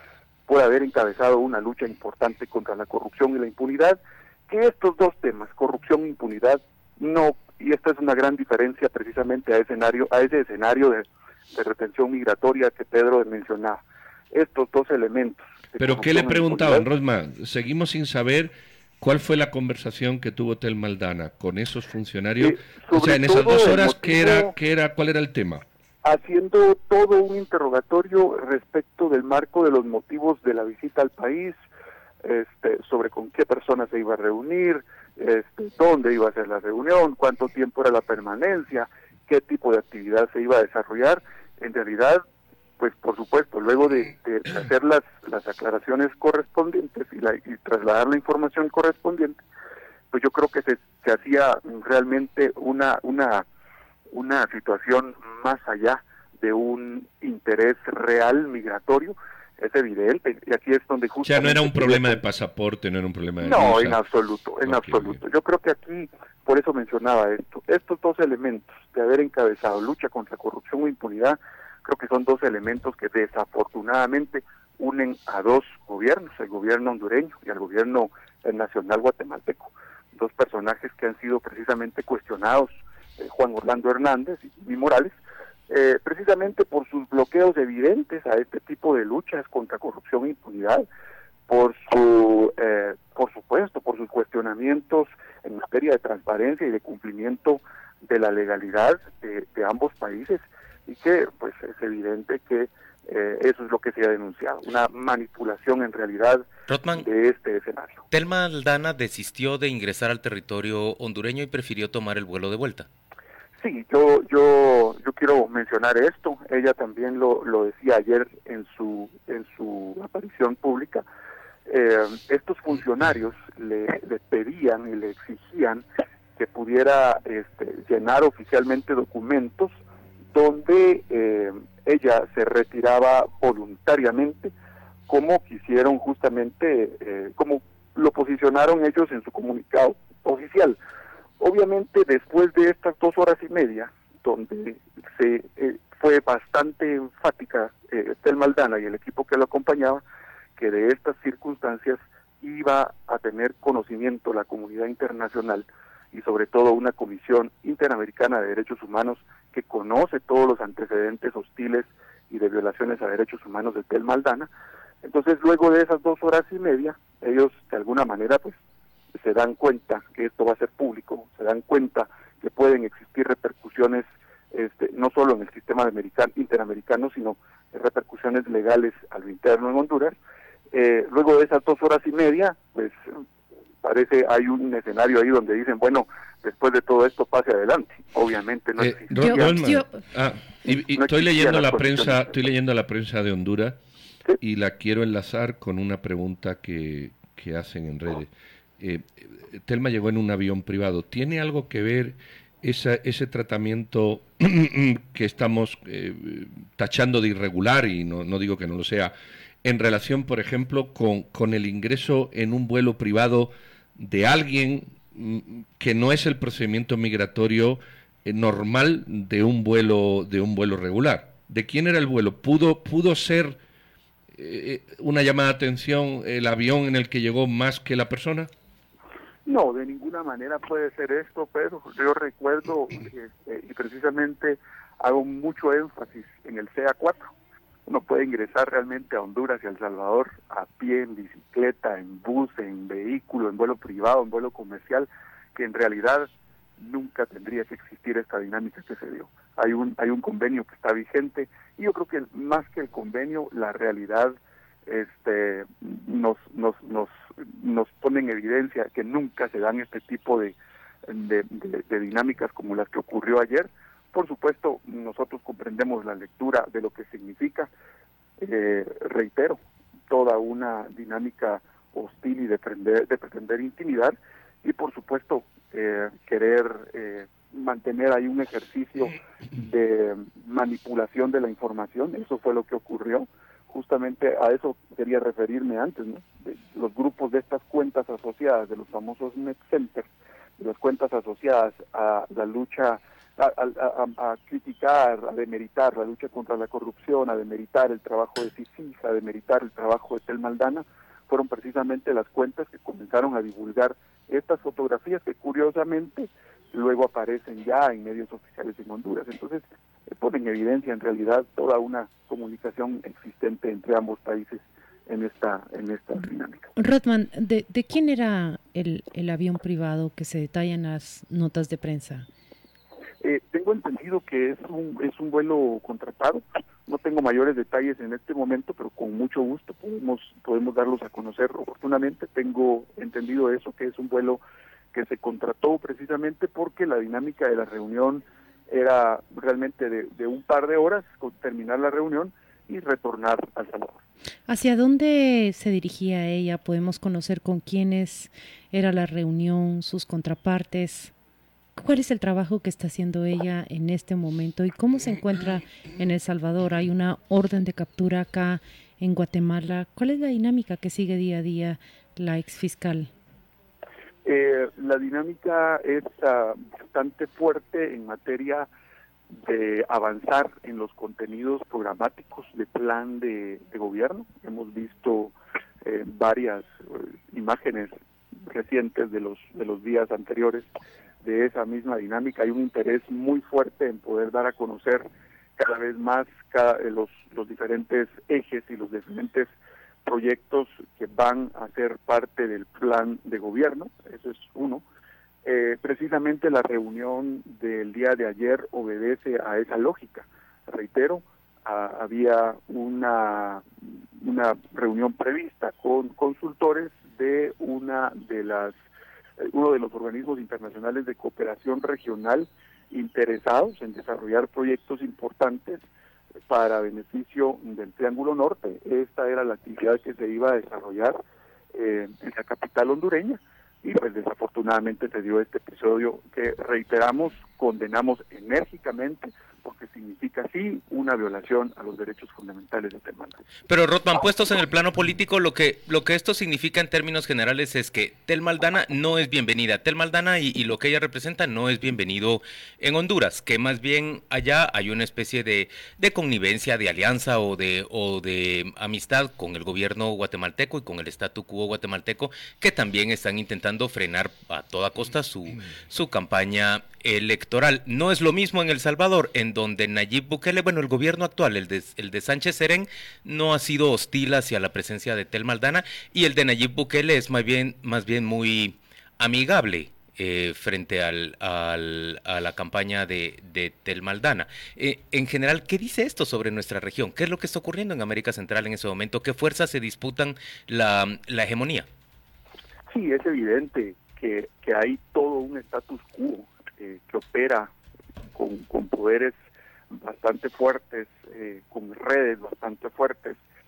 por haber encabezado una lucha importante contra la corrupción y la impunidad, que estos dos temas, corrupción e impunidad, no y esta es una gran diferencia precisamente a, escenario, a ese escenario de, retención migratoria que Pedro mencionaba. Estos dos elementos. ¿Pero qué le preguntaban, Rosma? Seguimos sin saber cuál fue la conversación que tuvo Tel Maldana con esos funcionarios. o sea, en esas dos horas, ¿qué era, qué era, ¿cuál era el tema? Haciendo todo un interrogatorio respecto del marco de los motivos de la visita al país, este, sobre con qué personas se iba a reunir, este, dónde iba a ser la reunión, cuánto tiempo era la permanencia, qué tipo de actividad se iba a desarrollar. En realidad, pues por supuesto, luego de, hacer las, las aclaraciones correspondientes y, la, y trasladar la información correspondiente, pues yo creo que se, se hacía realmente una, una, una situación más allá de un interés real migratorio, es evidente, y aquí es donde justo... O sea, no era un problema de pasaporte, no era un problema de... No, en absoluto, en absoluto. Yo creo que aquí, por eso mencionaba esto, estos dos elementos de haber encabezado lucha contra corrupción o impunidad, creo que son dos elementos que desafortunadamente unen a dos gobiernos, el gobierno hondureño y al gobierno nacional guatemalteco, dos personajes que han sido precisamente cuestionados, eh, Juan Orlando Hernández y Morales, eh, precisamente por sus bloqueos evidentes a este tipo de luchas contra corrupción e impunidad, por su, eh, por supuesto, por sus cuestionamientos en materia de transparencia y de cumplimiento de la legalidad de, ambos países y que pues es evidente que eh, eso es lo que se ha denunciado, una manipulación en realidad de este escenario. Telma Aldana desistió de ingresar al territorio hondureño y prefirió tomar el vuelo de vuelta. Sí, yo, yo, yo quiero mencionar esto. Ella también lo, lo decía ayer en su, en su aparición pública. Eh, estos funcionarios le, pedían y le exigían que pudiera este, llenar oficialmente documentos donde eh, ella se retiraba voluntariamente, como quisieron justamente, eh, como lo posicionaron ellos en su comunicado oficial. Obviamente después de estas dos horas y media, donde se eh, fue bastante enfática eh, Estel Maldana y el equipo que lo acompañaba, que de estas circunstancias iba a tener conocimiento la comunidad internacional y sobre todo una comisión interamericana de derechos humanos que conoce todos los antecedentes hostiles y de violaciones a derechos humanos de Tel Maldana. Entonces, luego de esas dos horas y media, ellos de alguna manera pues se dan cuenta que esto va a ser público, se dan cuenta que pueden existir repercusiones este, no solo en el sistema interamericano, sino repercusiones legales a lo interno en Honduras. Eh, luego de esas dos horas y media, pues parece hay un escenario ahí donde dicen, bueno, después de todo esto pase adelante. Obviamente no eh, ah, estoy leyendo la prensa, estoy leyendo la prensa de Honduras y la quiero enlazar con una pregunta que, que hacen en redes eh, Telma llegó en un avión privado. ¿Tiene algo que ver ese tratamiento que estamos eh, tachando de irregular, y no, digo que no lo sea, en relación, por ejemplo, con, con el ingreso en un vuelo privado de alguien mm, que no es el procedimiento migratorio eh, normal de un vuelo de un vuelo regular. ¿De quién era el vuelo? ¿Pudo, pudo ser eh, una llamada de atención el avión en el que llegó más que la persona? No, de ninguna manera puede ser esto, pero yo recuerdo este, y precisamente hago mucho énfasis en el CA4. Uno puede ingresar realmente a Honduras y a El Salvador a pie, en bicicleta, en bus, en vehículo, en vuelo privado, en vuelo comercial, que en realidad nunca tendría que existir esta dinámica que se dio. Hay un hay un convenio que está vigente y yo creo que más que el convenio, la realidad este nos nos nos nos pone en evidencia que nunca se dan este tipo de, de, dinámicas como las que ocurrió ayer. Por supuesto, nosotros comprendemos la lectura de lo que significa, eh, reitero, toda una dinámica hostil y de, pretender, de pretender intimidar y por supuesto eh, querer eh, mantener ahí un ejercicio de manipulación de la información, eso fue lo que ocurrió justamente a eso quería referirme antes, ¿no? los grupos de estas cuentas asociadas, de los famosos net centers, de las cuentas asociadas a la lucha, a, criticar, a demeritar la lucha contra la corrupción, a demeritar el trabajo de CICISA, a demeritar el trabajo de Tel Maldana, fueron precisamente las cuentas que comenzaron a divulgar estas fotografías que curiosamente luego aparecen ya en medios oficiales en Honduras. Entonces, eh, pone en evidencia en realidad toda una comunicación existente entre ambos países en esta en esta dinámica. Rotman, ¿de, ¿de, quién era el, el, avión privado que se detalla en las notas de prensa? Eh, tengo entendido que es un, es un vuelo contratado. No tengo mayores detalles en este momento, pero con mucho gusto podemos podemos darlos a conocer oportunamente. Tengo entendido eso, que es un vuelo que se contrató precisamente porque la dinámica de la reunión era realmente de, un par de horas, con terminar la reunión, y retornar al Salvador. ¿Hacia dónde se dirigía ella? Podemos conocer con quiénes era la reunión, sus contrapartes. ¿Cuál es el trabajo que está haciendo ella en este momento y cómo se encuentra en El Salvador? ¿Hay una orden de captura acá en Guatemala? ¿Cuál es la dinámica que sigue día a día la ex fiscal? Eh, la dinámica es ah, bastante fuerte en materia de avanzar en los contenidos programáticos de plan de, gobierno. Hemos visto eh, varias eh, imágenes recientes de los de los días anteriores de esa misma dinámica. Hay un interés muy fuerte en poder dar a conocer cada vez más cada, eh, los, los diferentes ejes y los diferentes proyectos que van a ser parte del plan de gobierno. Eso es uno. Eh, precisamente la reunión del día de ayer obedece a esa lógica. Reitero, había una, una reunión prevista con consultores de una de las uno de los organismos internacionales de cooperación regional interesados en desarrollar proyectos importantes para beneficio del Triángulo Norte. Esta era la actividad que se iba a desarrollar eh, en la capital hondureña y pues desafortunadamente se dio este episodio que reiteramos, condenamos enérgicamente porque significa sí una violación a los derechos fundamentales de Telmaldana. Pero Rotman, puestos en el plano político, lo que lo que esto significa en términos generales es que Tel Maldana no es bienvenida. Tel Maldana y, y, lo que ella representa no es bienvenido en Honduras, que más bien allá hay una especie de, de connivencia, de alianza o de o de amistad con el gobierno guatemalteco y con el statu quo guatemalteco, que también están intentando frenar a toda costa su, su campaña electoral. No es lo mismo en El Salvador, en donde Nayib Bukele, bueno, el gobierno actual, el de, el de Sánchez Serén, no ha sido hostil hacia la presencia de Tel Maldana y el de Nayib Bukele es más bien, más bien muy amigable. Eh, frente al, al, a la campaña de, de Tel Maldana. Eh, en general, ¿qué dice esto sobre nuestra región? ¿Qué es lo que está ocurriendo en América Central en ese momento? ¿Qué fuerzas se disputan la, la hegemonía? Sí, es evidente que, que hay todo un status quo eh, que opera con, con, poderes bastante fuertes, eh, con redes bastante fuertes.